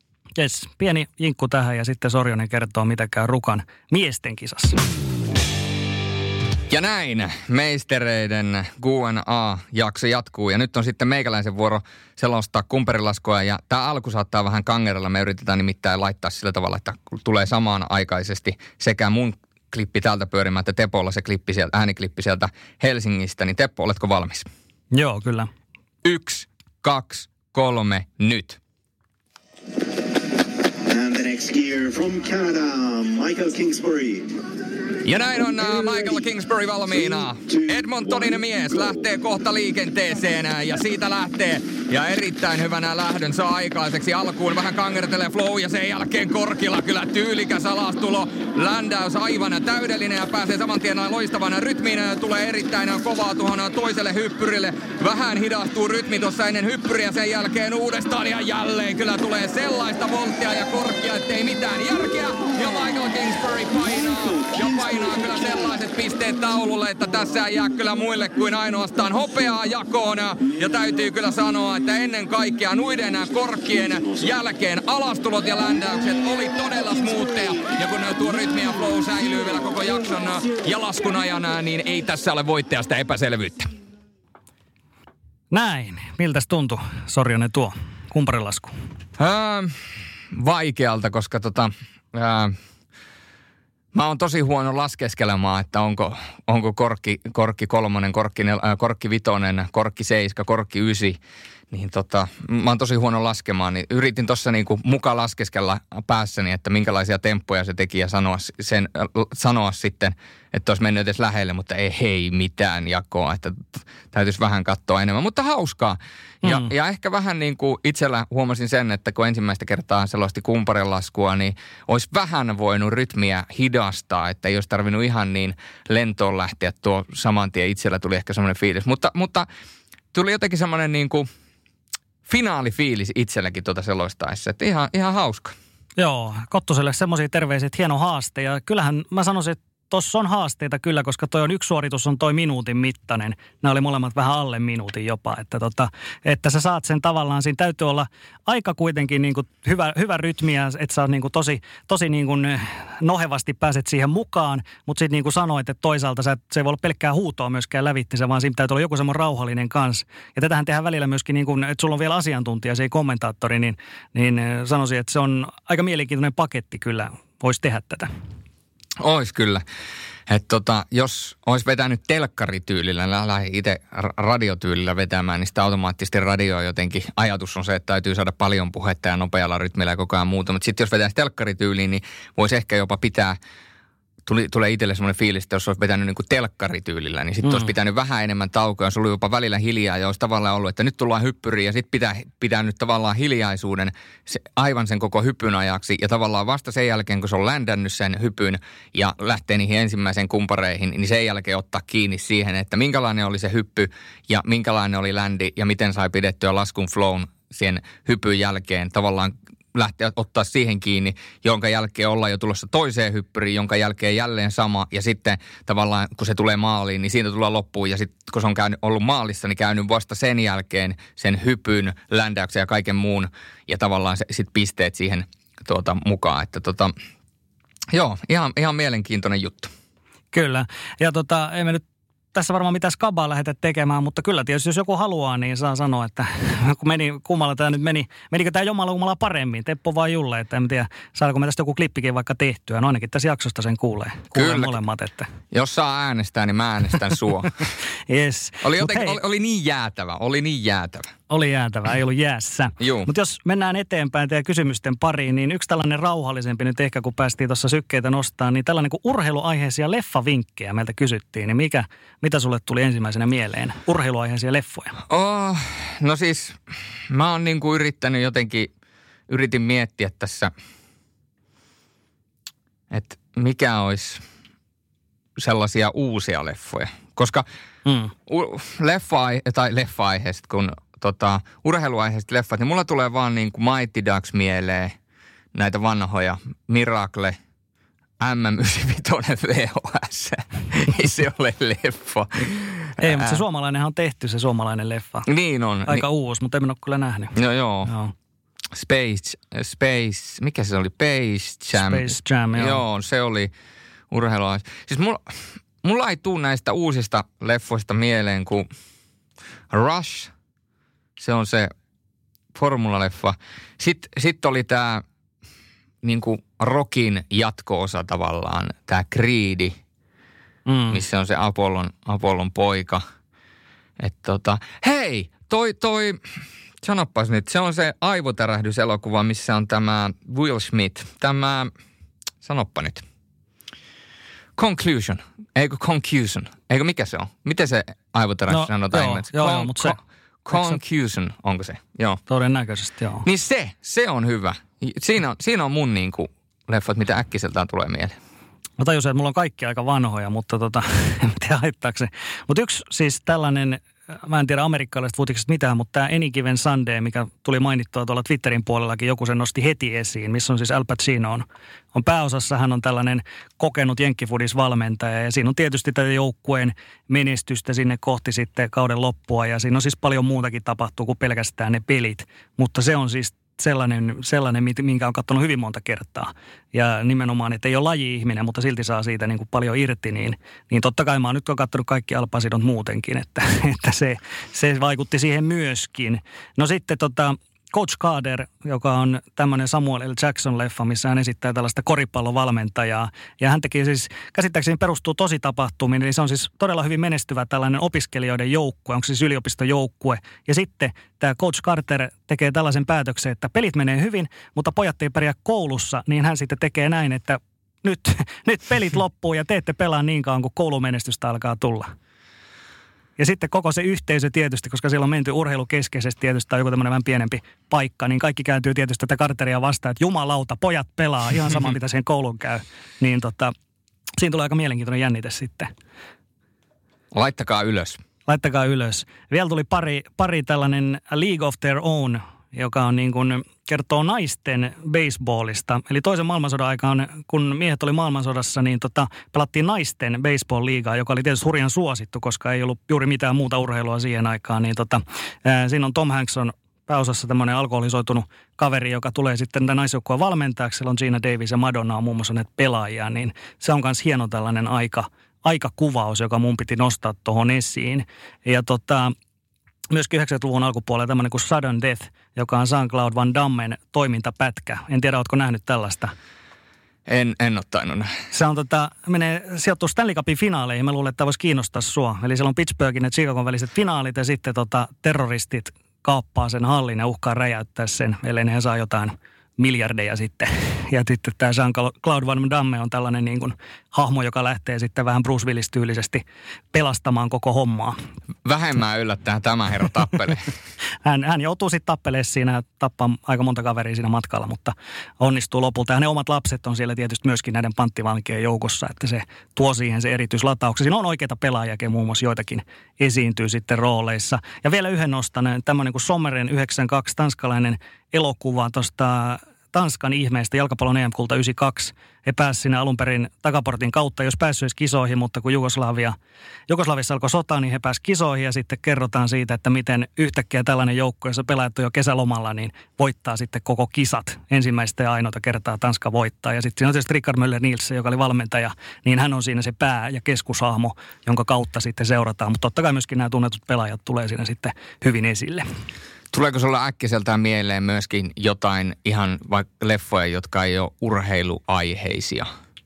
Yes, pieni jinkku tähän ja sitten Sorjonen kertoo, mitä käy Rukan miesten kisassa. Ja näin meistereiden Q&A-jakso jatkuu. Ja nyt on sitten meikäläisen vuoro selostaa kumperilaskua. Ja tämä alku saattaa vähän kangerella. Me yritetään nimittäin laittaa sillä tavalla, että tulee samaan aikaisesti sekä mun klippi täältä pyörimään, että Tepolla se klippi sieltä, ääniklippi sieltä Helsingistä. Niin Teppo, oletko valmis? Joo, kyllä. Yksi, kaksi, kolme, nyt. Next skier from Canada, Michael Kingsbury. Ja näin on uh, Michael Kingsbury valmiina. Edmontonin mies lähtee kohta liikenteeseen uh, ja siitä lähtee. Ja erittäin hyvänä lähdön saa aikaiseksi. Alkuun vähän kangertelee flow ja sen jälkeen korkilla kyllä tyylikäs alastulo. Ländäys aivan täydellinen ja pääsee saman tien loistavan rytmiin. Tulee erittäin kovaa tuohon toiselle hyppyrille. Vähän hidastuu rytmi tuossa ennen hyppyriä sen jälkeen uudestaan ja jälleen kyllä tulee sellaista volttia ja korkkia, ettei mitään järkeä. Ja Michael Kingsbury painaa ja painaa kyllä sellaiset pisteet taululle, että tässä ei jää kyllä muille kuin ainoastaan hopeaa jakoon. Ja täytyy kyllä sanoa, että ennen kaikkea nuiden korkkien jälkeen alastulot ja ländäykset oli todella smoothia. Ja kun tuo rytmi ja flow säilyy vielä koko jakson ja laskun ajan, niin ei tässä ole voittajasta epäselvyyttä. Näin. Miltäs tuntui, Sorjonen tuo kumparilasku? Öö, vaikealta, koska tota, öö, Mä oon tosi huono laskeskelemaan, että onko, onko korkki, korkki kolmonen, korkki, nel, korkki vitonen, korkki seiska, korkki ysi. Niin tota, mä oon tosi huono laskemaan, niin yritin tuossa niinku mukaan laskeskella päässäni, että minkälaisia temppuja se teki ja sanoa, sen, äh, sanoa sitten, että olisi mennyt edes lähelle, mutta ei hei mitään jakoa, että täytyisi vähän katsoa enemmän. Mutta hauskaa. Ja, mm. ja ehkä vähän niin kuin itsellä huomasin sen, että kun ensimmäistä kertaa selosti kumparilaskua, niin olisi vähän voinut rytmiä hidastaa, että ei olisi tarvinnut ihan niin lentoon lähteä tuo saman tien. Itsellä tuli ehkä semmoinen fiilis. Mutta, mutta tuli jotenkin semmoinen niin kuin finaalifiilis itselläkin tuota selostaessa, että ihan, ihan hauska. Joo, Kottoselle semmoisia terveisiä, hieno haaste. Ja kyllähän mä sanoisin, että Tuossa on haasteita kyllä, koska toi on yksi suoritus on toi minuutin mittainen. Nämä oli molemmat vähän alle minuutin jopa. Että, tota, että sä saat sen tavallaan, siinä täytyy olla aika kuitenkin niin kuin hyvä, hyvä rytmiä, että sä niin kuin tosi, tosi niin kuin nohevasti pääset siihen mukaan. Mutta sitten niin kuin sanoit, että toisaalta sä, se ei voi olla pelkkää huutoa myöskään lävittinsä, vaan siinä täytyy olla joku semmoinen rauhallinen kanssa. Ja tätähän tehdään välillä myöskin, niin kuin, että sulla on vielä asiantuntija, se ei kommentaattori, niin, niin sanoisin, että se on aika mielenkiintoinen paketti kyllä, voisi tehdä tätä. Ois kyllä. Et tota, jos olisi vetänyt telkkarityylillä, lähdin itse radiotyylillä vetämään, niin sitä automaattisesti radio jotenkin, ajatus on se, että täytyy saada paljon puhetta ja nopealla rytmillä ja koko ajan muuta. Mutta sitten jos vetäisi telkkarityyliin, niin voisi ehkä jopa pitää tuli, tulee itselle semmoinen fiilis, että jos olisi vetänyt niin kuin telkkarityylillä, niin sitten mm. olisi pitänyt vähän enemmän taukoa. Se oli jopa välillä hiljaa ja olisi tavallaan ollut, että nyt tullaan hyppyriin ja sitten pitää, pitää nyt tavallaan hiljaisuuden se, aivan sen koko hypyn ajaksi. Ja tavallaan vasta sen jälkeen, kun se on ländännyt sen hypyn ja lähtee niihin ensimmäiseen kumpareihin, niin sen jälkeen ottaa kiinni siihen, että minkälainen oli se hyppy ja minkälainen oli ländi ja miten sai pidettyä laskun flown sen hypyn jälkeen tavallaan lähteä ottaa siihen kiinni, jonka jälkeen ollaan jo tulossa toiseen hyppyriin, jonka jälkeen jälleen sama. Ja sitten tavallaan kun se tulee maaliin, niin siitä tulee loppuun. Ja sitten kun se on käynyt, ollut maalissa, niin käynyt vasta sen jälkeen sen hypyn, ländäyksen ja kaiken muun. Ja tavallaan sitten pisteet siihen tuota, mukaan. Että tota, joo, ihan, ihan mielenkiintoinen juttu. Kyllä. Ja tota, ei me nyt tässä varmaan mitä skabaa lähdetä tekemään, mutta kyllä tietysti jos joku haluaa, niin saa sanoa, että kun meni, kummalla tämä nyt meni, menikö tämä jomalla kummalla paremmin, Teppo vai Julle, että en tiedä, saako me tästä joku klippikin vaikka tehtyä, no ainakin tässä jaksosta sen kuulee, kuulee kyllä. molemmat. Että. Jos saa äänestää, niin mä äänestän sua. yes. Oli, jotenkin, oli, oli niin jäätävä, oli niin jäätävä. Oli jäätävää, ei ollut jäässä. Mutta jos mennään eteenpäin teidän kysymysten pariin, niin yksi tällainen rauhallisempi nyt ehkä, kun päästiin tuossa sykkeitä nostaa, niin tällainen kuin urheiluaiheisia leffavinkkejä meiltä kysyttiin. Niin mikä, mitä sulle tuli ensimmäisenä mieleen? Urheiluaiheisia leffoja. Oh, no siis mä oon niinku yrittänyt jotenkin, yritin miettiä tässä, että mikä olisi sellaisia uusia leffoja. Koska Mm. u- leffa tai leffa-aiheiset, kun tota, urheiluaiheiset leffat, niin mulla tulee vaan niin kuin Mighty Ducks mieleen näitä vanhoja Miracle, M95 VHS. Ei se ole leffa. Ei, mutta se suomalainenhan on tehty, se suomalainen leffa. Niin on. Aika uusi, mutta en ole kyllä nähnyt. Niin, no joo. Joo. Space, Space, mikä se oli? Space Jam. Space Jam, joo. Joo, se oli urheilua. Siis mulla, mulla ei tule näistä uusista leffoista mieleen kuin Rush. Se on se formulaleffa. Sitten sit oli tämä niinku Rockin jatko-osa tavallaan, tämä Creedi, Mm. missä on se Apollon, Apollon poika. Et tota, hei, toi, toi, sanopas nyt, se on se aivotärähdyselokuva, missä on tämä Will Smith, tämä, sanoppa nyt. Conclusion, eikö Confusion, eikö mikä se on? Miten se aivotärähdys No, sanotaan joo, englanniksi? joo, joo, mut se- Confusion, onko se? Joo. Todennäköisesti joo. Niin se, se on hyvä. Siinä on, siinä on mun niinku leffat, mitä äkkiseltään tulee mieleen. Mä tajusin, että mulla on kaikki aika vanhoja, mutta tota, en tiedä haittaako se. Mutta yksi siis tällainen, mä en tiedä amerikkalaiset futikset mitään, mutta tämä Any Given Sunday, mikä tuli mainittua tuolla Twitterin puolellakin, joku sen nosti heti esiin, missä on siis Al Pacino on, on pääosassa, hän on tällainen kokenut jenkkifudisvalmentaja ja siinä on tietysti tätä joukkueen menestystä sinne kohti sitten kauden loppua ja siinä on siis paljon muutakin tapahtuu kuin pelkästään ne pelit, mutta se on siis sellainen, sellainen, minkä on katsonut hyvin monta kertaa. Ja nimenomaan, että ei ole laji-ihminen, mutta silti saa siitä niin kuin paljon irti, niin, niin totta kai mä oon nyt katsonut kaikki alpasidot muutenkin, että, että se, se vaikutti siihen myöskin. No sitten tota, Coach Carter, joka on tämmöinen Samuel L. Jackson-leffa, missä hän esittää tällaista koripallovalmentajaa. Ja hän teki siis, käsittääkseni perustuu tosi tapahtumiin, eli se on siis todella hyvin menestyvä tällainen opiskelijoiden joukkue, onko siis yliopistojoukkue. Ja sitten tämä Coach Carter tekee tällaisen päätöksen, että pelit menee hyvin, mutta pojat ei pärjää koulussa, niin hän sitten tekee näin, että nyt, nyt pelit loppuu ja te ette pelaa niin kauan, kuin koulumenestystä alkaa tulla. Ja sitten koko se yhteisö tietysti, koska siellä on menty urheilukeskeisesti tietysti tai joku tämmöinen vähän pienempi paikka, niin kaikki kääntyy tietysti tätä Carteria vastaan, että jumalauta, pojat pelaa, ihan sama mitä sen koulun käy. Niin tota, siinä tulee aika mielenkiintoinen jännite sitten. Laittakaa ylös. Laittakaa ylös. Vielä tuli pari, pari tällainen League of Their Own, joka on niin kuin, kertoo naisten baseballista. Eli toisen maailmansodan aikaan, kun miehet oli maailmansodassa, niin tota, pelattiin naisten baseball-liigaa, joka oli tietysti hurjan suosittu, koska ei ollut juuri mitään muuta urheilua siihen aikaan. Niin tota, ää, siinä on Tom Hanks on pääosassa tämmöinen alkoholisoitunut kaveri, joka tulee sitten tämän naisjoukkueen valmentajaksi. Siellä on Gina Davis ja Madonna on muun muassa näitä pelaajia, niin se on myös hieno tällainen aika, aikakuvaus, joka mun piti nostaa tuohon esiin. Ja tota, myöskin 90-luvun alkupuolella tämmöinen kuin Sudden Death, joka on Jean-Claude Van Dammen toimintapätkä. En tiedä, oletko nähnyt tällaista. En, en ole tainnut. Se on tota, menee, sijoittuu Stanley Cupin finaaleihin. Mä luulen, että tämä voisi kiinnostaa sua. Eli siellä on Pittsburghin ja Chicagon väliset finaalit ja sitten tota, terroristit kaappaa sen hallin ja uhkaa räjäyttää sen, ellei ne saa jotain miljardeja sitten. Ja sitten tämä Jean-Claude Van Damme on tällainen niin kuin hahmo, joka lähtee sitten vähän Bruce Willis-tyylisesti pelastamaan koko hommaa. Vähemmän yllättäen tämä herra tappelee. Hän, hän joutuu sitten tappelemaan siinä ja tappaa aika monta kaveria siinä matkalla, mutta onnistuu lopulta. Ja ne omat lapset on siellä tietysti myöskin näiden panttivankien joukossa, että se tuo siihen se erityislatauksen. Siinä on oikeita pelaajakin, muun muassa joitakin esiintyy sitten rooleissa. Ja vielä yhden nostan, tämmöinen kuin Sommeren 92 tanskalainen elokuva tuosta Tanskan ihmeistä jalkapallon EM-kulta 92. He pääsivät sinne alun perin takaportin kautta, jos päässyt kisoihin, mutta kun Jugoslavia, Jugoslavissa alkoi sota, niin he pääsivät kisoihin ja sitten kerrotaan siitä, että miten yhtäkkiä tällainen joukko, jossa pelaajat jo kesälomalla, niin voittaa sitten koko kisat. Ensimmäistä ja ainoata kertaa Tanska voittaa. Ja sitten siinä on tietysti Rickard Möller Nielsen, joka oli valmentaja, niin hän on siinä se pää- ja keskushahmo, jonka kautta sitten seurataan. Mutta totta kai myöskin nämä tunnetut pelaajat tulee siinä sitten hyvin esille. Tuleeko sulla äkkiseltään mieleen myöskin jotain ihan vaikka leffoja, jotka ei ole urheiluaiheisia?